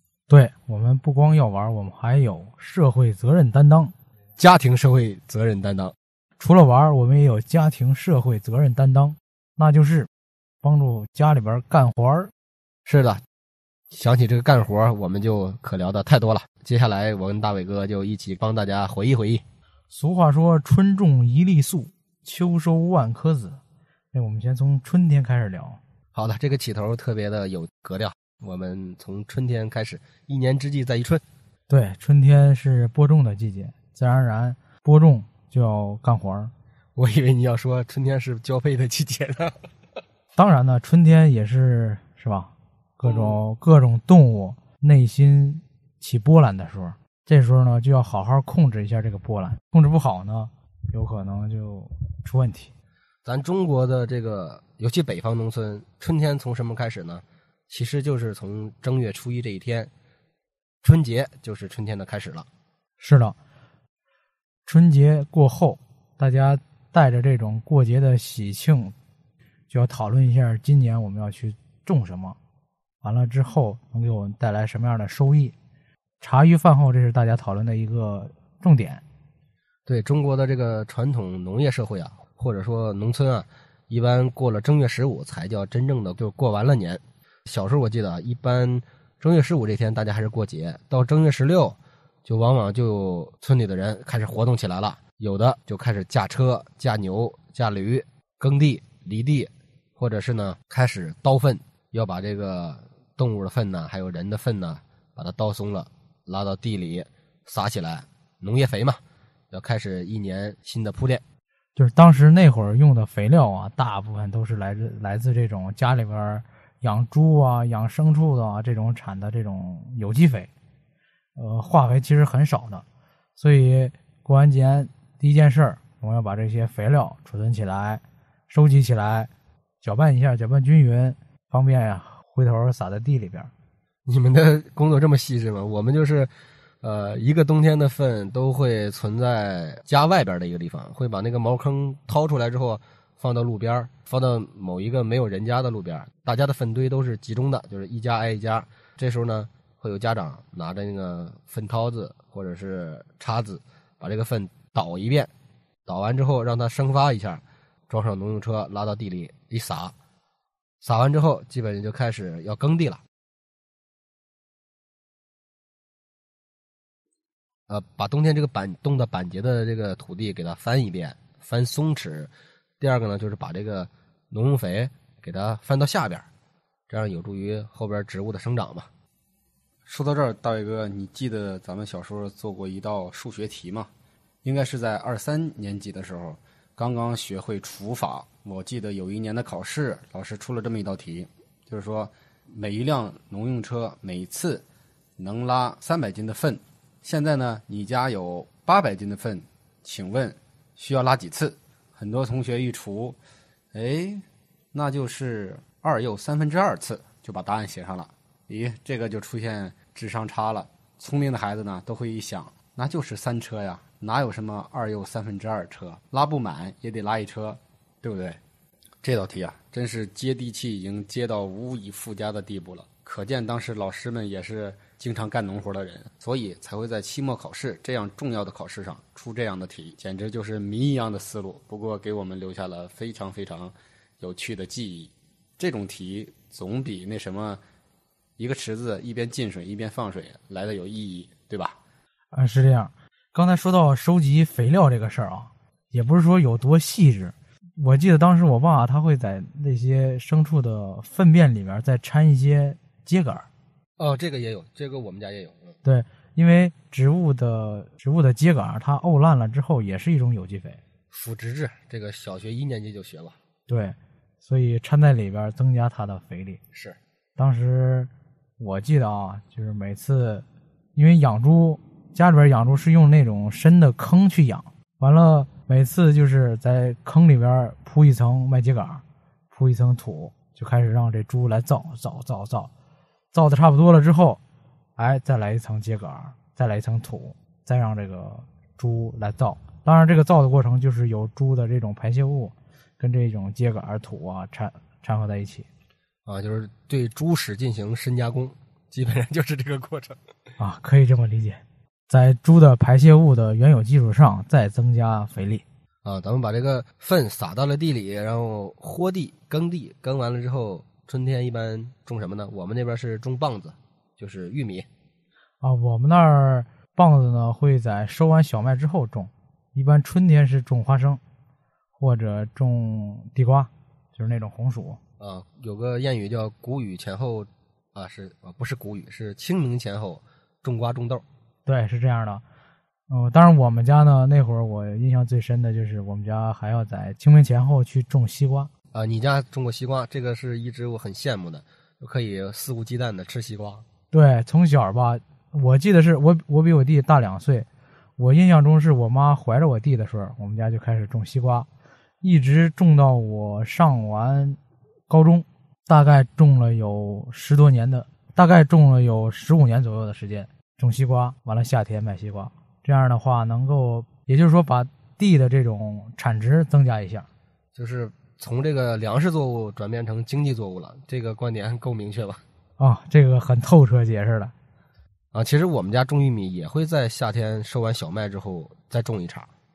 对我们不光要玩，我们还有社会责任担当，家庭社会责任担当。除了玩，我们也有家庭社会责任担当，那就是帮助家里边干活儿。是的，想起这个干活儿，我们就可聊的太多了。接下来，我跟大伟哥就一起帮大家回忆回忆。俗话说：“春种一粒粟，秋收万颗子。”那我们先从春天开始聊。好的，这个起头特别的有格调。我们从春天开始，一年之计在于春。对，春天是播种的季节，自然而然播种。就要干活儿，我以为你要说春天是交配的季节呢。当然呢，春天也是是吧？各种各种动物内心起波澜的时候，这时候呢就要好好控制一下这个波澜，控制不好呢，有可能就出问题。咱中国的这个，尤其北方农村，春天从什么开始呢？其实就是从正月初一这一天，春节就是春天的开始了。是的。春节过后，大家带着这种过节的喜庆，就要讨论一下今年我们要去种什么，完了之后能给我们带来什么样的收益。茶余饭后，这是大家讨论的一个重点。对中国的这个传统农业社会啊，或者说农村啊，一般过了正月十五才叫真正的就过完了年。小时候我记得，一般正月十五这天大家还是过节，到正月十六。就往往就村里的人开始活动起来了，有的就开始驾车、驾牛、驾驴耕地、犁地，或者是呢开始刀粪，要把这个动物的粪呢，还有人的粪呢，把它刀松了，拉到地里撒起来，农业肥嘛，要开始一年新的铺垫。就是当时那会儿用的肥料啊，大部分都是来自来自这种家里边养猪啊、养牲畜的啊这种产的这种有机肥。呃，化肥其实很少的，所以过完节第一件事儿，我们要把这些肥料储存起来，收集起来，搅拌一下，搅拌均匀，方便呀，回头撒在地里边。你们的工作这么细致吗？我们就是，呃，一个冬天的粪都会存在家外边的一个地方，会把那个茅坑掏出来之后，放到路边，放到某一个没有人家的路边，大家的粪堆都是集中的，就是一家挨一家。这时候呢。会有家长拿着那个粪涛子或者是叉子，把这个粪倒一遍，倒完之后让它生发一下，装上农用车拉到地里一撒，撒完之后基本就开始要耕地了。呃，把冬天这个板冻的板结的这个土地给它翻一遍，翻松弛。第二个呢，就是把这个农用肥给它翻到下边，这样有助于后边植物的生长嘛。说到这儿，大伟哥，你记得咱们小时候做过一道数学题吗？应该是在二三年级的时候，刚刚学会除法。我记得有一年的考试，老师出了这么一道题，就是说每一辆农用车每次能拉三百斤的粪。现在呢，你家有八百斤的粪，请问需要拉几次？很多同学一除，哎，那就是二又三分之二次，就把答案写上了。咦，这个就出现智商差了。聪明的孩子呢，都会一想，那就是三车呀，哪有什么二又三分之二车，拉不满也得拉一车，对不对？这道题啊，真是接地气，已经接到无以复加的地步了。可见当时老师们也是经常干农活的人，所以才会在期末考试这样重要的考试上出这样的题，简直就是谜一样的思路。不过给我们留下了非常非常有趣的记忆。这种题总比那什么。一个池子一边进水一边放水来的有意义，对吧？啊，是这样。刚才说到收集肥料这个事儿啊，也不是说有多细致。我记得当时我爸他会在那些牲畜的粪便里面再掺一些秸秆儿哦，这个也有，这个我们家也有。对，因为植物的植物的秸秆它沤烂了之后也是一种有机肥。腐殖质，这个小学一年级就学了。对，所以掺在里边增加它的肥力。是，当时。我记得啊，就是每次，因为养猪，家里边养猪是用那种深的坑去养，完了每次就是在坑里边铺一层麦秸秆，铺一层土，就开始让这猪来造造造造，造的差不多了之后，哎，再来一层秸秆，再来一层土，再让这个猪来造。当然，这个造的过程就是有猪的这种排泄物跟这种秸秆土啊掺掺合在一起啊，就是对猪屎进行深加工，基本上就是这个过程啊，可以这么理解。在猪的排泄物的原有基础上再增加肥力啊，咱们把这个粪撒到了地里，然后豁地耕地，耕完了之后，春天一般种什么呢？我们那边是种棒子，就是玉米啊。我们那儿棒子呢会在收完小麦之后种，一般春天是种花生或者种地瓜，就是那种红薯啊。有个谚语叫“谷雨前后”，啊是啊不是谷雨，是清明前后种瓜种豆。对，是这样的。嗯，当然我们家呢，那会儿我印象最深的就是我们家还要在清明前后去种西瓜啊。你家种过西瓜？这个是一直我很羡慕的，可以肆无忌惮的吃西瓜。对，从小吧，我记得是我我比我弟大两岁，我印象中是我妈怀着我弟的时候，我们家就开始种西瓜，一直种到我上完高中，大概种了有十多年的，大概种了有十五年左右的时间。种西瓜，完了夏天卖西瓜，这样的话能够，也就是说把地的这种产值增加一下，就是从这个粮食作物转变成经济作物了。这个观点够明确吧？啊，这个很透彻解释了。啊，其实我们家种玉米也会在夏天收完小麦之后再种一茬，